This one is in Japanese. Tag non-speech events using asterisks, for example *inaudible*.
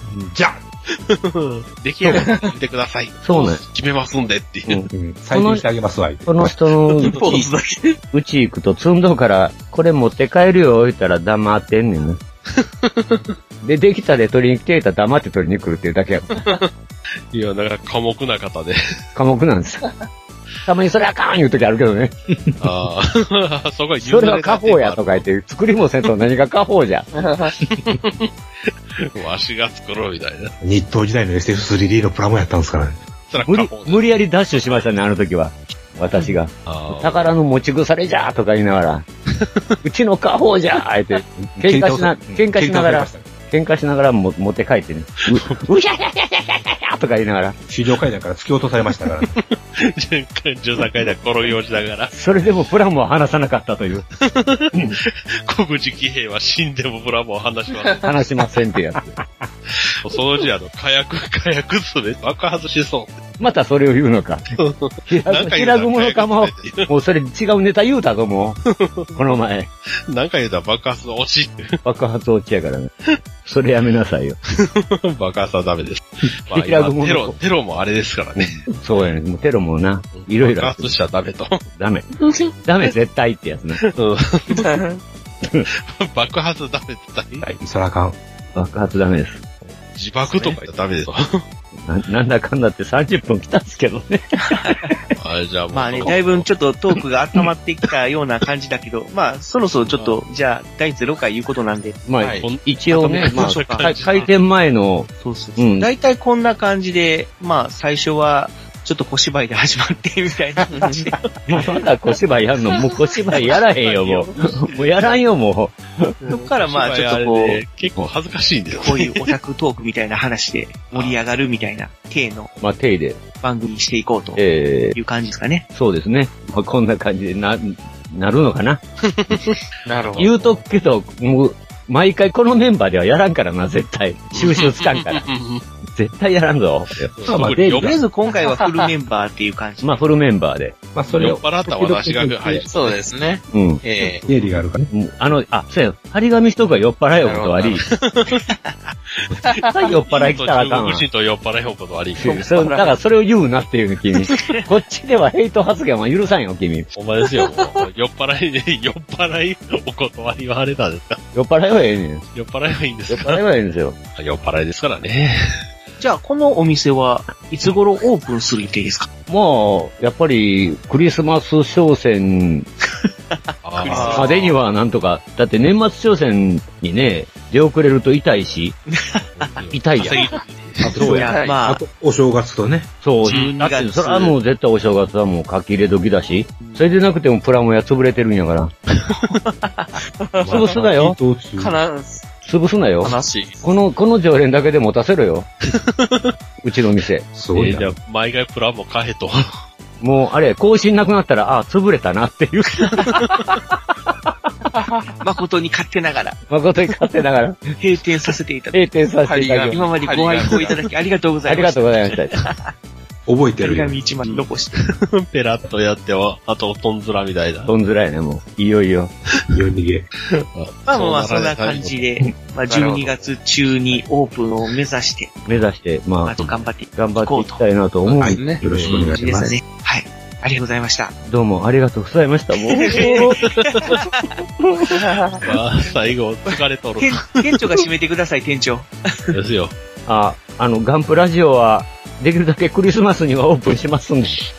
じゃん出来上がって見てください。そうね。決めますんでっていう。うん。採点してあげますわ、この人のう一ち方ずつだけ。うち行くと積んどうから、これ持って帰るよ、言ったら黙ってんねん *laughs* な。で、できたで取りに来て言ったら黙って取りに来るっていうだけやから。いや、なんか寡黙な *laughs* 方で。科目なんですよ。たまにそれあかん言う時あるけどね。ああ、 *laughs* そこはそれは家宝やとか言っ、って作りもせんと何が家宝じゃ。て。わしが作ろうみたいな。日東時代の SF3D のプラモやったんですからね。そら無家理宝、無理やりダッシュしましたね、あの時は。私が。あ *laughs* あ宝の持ち腐れじゃーとか言いなが *laughs* ら、うちの家宝じゃーあえて、喧嘩しな、 *laughs* 喧嘩しながら、喧嘩しながらも持って帰ってね、う、うひゃひゃひゃひゃひゃひゃとか言いながら、市場階段から突き落とされましたから、ね。 13回で転げ落ちながら、それでもプランも離さなかったという、小口騎兵は死んでもブラボー話 *laughs* します。話しませんってやそのうちあの、火薬、 *laughs* 火薬っすね。爆発しそう。つ。またそれを言うの *laughs* か。なんか言う平な雲の釜を、もうそれ違うネタ言うたぞ、もう。この前、なんか言うたら爆発の落ち *laughs* って。爆発落ちやからね。それやめなさいよ。爆発はダ *laughs* メです。まあ平今雲のテロ、テロもあれですからね。そうやね。もうテロもな、いろいろあっ爆て発しちゃダメと。 *laughs* ダメ。ダメ、絶対ってやつね。 *laughs* 爆発ダメって大はい、そらあかん。爆発ダメです。自爆とか言ったらダメですよ。ななんだかんだって30分来たんですけどね。あじゃあもうま *laughs* あね、だいぶちょっとトークが温まってきたような感じだけど、 *laughs* まあ、そろそろちょっと、じゃあ、第0回いうことなんで、まあ、はい一応ね、ままああ、そうかか開店前の、そうそううそう。ん大体こんな感じで、まあ、最初は、ちょっと小芝居で始まって、みたいな感 *laughs* じで。もうまだ小芝居やんの、もう小芝居やらへんよ、 *laughs* もう。もうやらんよ、もそこからまあ、ちょっとこあうれ、ね結構恥ずかしいんですよ。こういうオタクトークみたいな話で盛り上がるみたいな、系のう。まあ、手入れ。番組にしていこうとえいう感じですかね。ー、そうですね。まあ、こんな感じでな、なるのかな。なるほ言うとくけど、もう、毎回このメンバーではやらんからな、絶対。収集つかん *laughs* から。絶対やらんぞ。そうまあ酔とっりあえず今回はフルメンバーっていう感じ。まあ、フルメンバーで。まあ、それ酔っを、払った私が入る。そうですね。うん。ええ経理があるからね。もうあの、あ、そうや、張り紙しとくは酔っ払いよことあり。絶対酔っ払い来たらあかん中わ国。人と酔っ払いほことあり。そうだからそれを言うなっていうの *laughs* 君。こっちではヘイト発言は許さんよ、君。酔お前ですよ、もう。酔っ払いで、酔っ払い、お断りはあれなんですかっ払いはええねん。酔っ酔っ払いはいいんです *laughs* か払いはええんですよ。酔っ払いですからね。じゃあ、このお店はいつ頃オープンする予定ですかもう、やっぱり、クリスマス商戦あまでにはなんとか、だって年末商戦にね、出遅れると痛いし、痛いやん。あと、いや、まああ、と、お正月とね。そう、 12だって月それはもう絶対お正月はもう書き入れ時だし、それでなくてもプラモや潰れてるんやから。潰すなよ。どうするかな、潰すなよ。悲しい。この、この常連だけで持たせろよ。うちの店。すごいえーじゃな。あ毎回プランも買えと。 *laughs* もう、あれ、更新なくなったら、あ、潰れたなっていう、 *laughs* 誠に勝手ながら誠に勝手ながら、閉店させていただき、閉店させていただきます。今までご愛顧いただきありがとうござあいりまがした。とうございました。覚えて張るりよ。 *laughs* 紙一枚残して。ペラッとやっては、あと、トンズラみたいな。とんずらやね、もう。いよいよ。夜逃げ。まあまあまあ、そんな感じで、まあ、12月中にオープンを目指して、目指して、ままあず、頑張ってい頑張っていきたいなと思う。はい、ねよろしくお願いきしまますす。ね。はい。ありがとうございました。どうもありがとうございました。もう、まあ、最後、疲れとる店店長が締めてください、店長。んですよ。あ、あの、ガンプラジオは、できるだけクリスマスにはオープンしますんで。